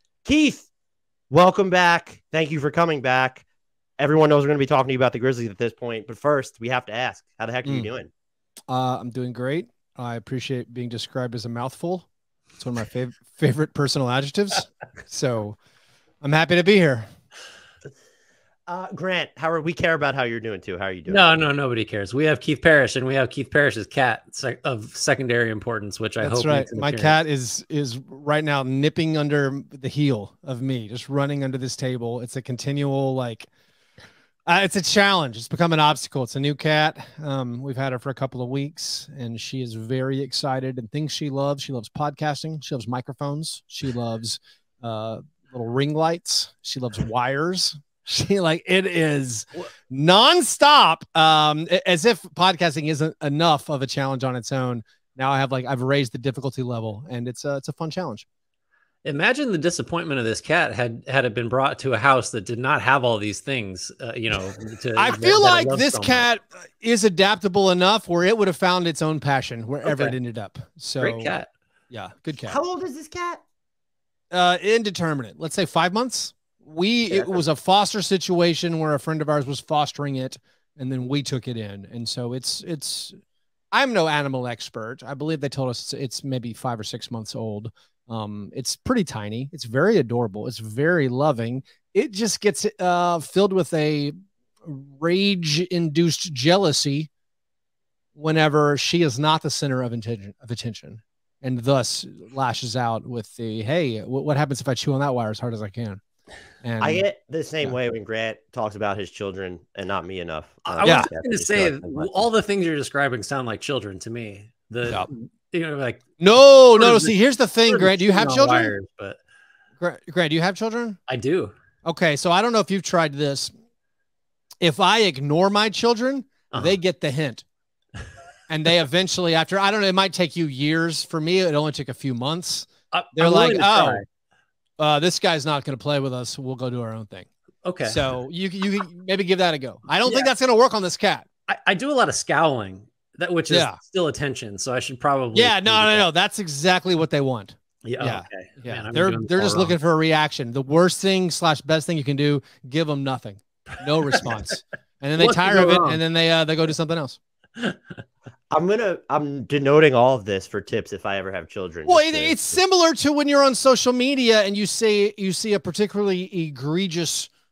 Keith, welcome back. Thank you for coming back. Everyone knows we're going to be talking to you about the Grizzlies at this point. But first, we have to ask how the heck are mm. you doing? Uh, I'm doing great. I appreciate being described as a mouthful. It's one of my fav- favorite personal adjectives. So I'm happy to be here. Uh, Grant, how are we care about how you're doing too? How are you doing? No, no, nobody cares. We have Keith Parish, and we have Keith Parish's cat sec- of secondary importance, which I That's hope. right. My cat is is right now nipping under the heel of me, just running under this table. It's a continual like uh, it's a challenge. It's become an obstacle. It's a new cat. Um, we've had her for a couple of weeks, and she is very excited and things she loves. She loves podcasting. She loves microphones. She loves uh, little ring lights. She loves wires. She like it is nonstop. Um, as if podcasting isn't enough of a challenge on its own. Now I have like I've raised the difficulty level, and it's a it's a fun challenge. Imagine the disappointment of this cat had had it been brought to a house that did not have all these things. Uh, you know, to, I feel that, like this so cat is adaptable enough where it would have found its own passion wherever okay. it ended up. So great cat. Yeah, good cat. How old is this cat? Uh, indeterminate. Let's say five months. We it was a foster situation where a friend of ours was fostering it, and then we took it in, and so it's it's. I'm no animal expert. I believe they told us it's, it's maybe five or six months old. Um, it's pretty tiny. It's very adorable. It's very loving. It just gets uh, filled with a rage-induced jealousy whenever she is not the center of attention, of attention, and thus lashes out with the "Hey, what, what happens if I chew on that wire as hard as I can?" And I get the same yeah. way when Grant talks about his children and not me enough. Uh, I was going to say all the things you're describing sound like children to me. The yeah you know, like no, no. See, here's the thing, Grant. Do you have children? Wires, but Grant, do you have children? I do. Okay, so I don't know if you've tried this. If I ignore my children, uh-huh. they get the hint. and they eventually, after I don't know, it might take you years. For me, it only took a few months. They're I'm like, oh, uh, this guy's not going to play with us. We'll go do our own thing. Okay. So you you maybe give that a go. I don't yeah. think that's going to work on this cat. I, I do a lot of scowling that which is yeah. still attention. So I should probably yeah no no that. no that's exactly what they want. Yeah, yeah, okay. yeah. Man, they're they're just wrong. looking for a reaction. The worst thing slash best thing you can do, give them nothing, no response, and then they tire of it, wrong? and then they uh they go do something else. I'm gonna I'm denoting all of this for tips if I ever have children. Well, it, to, it's similar to when you're on social media and you say you see a particularly egregious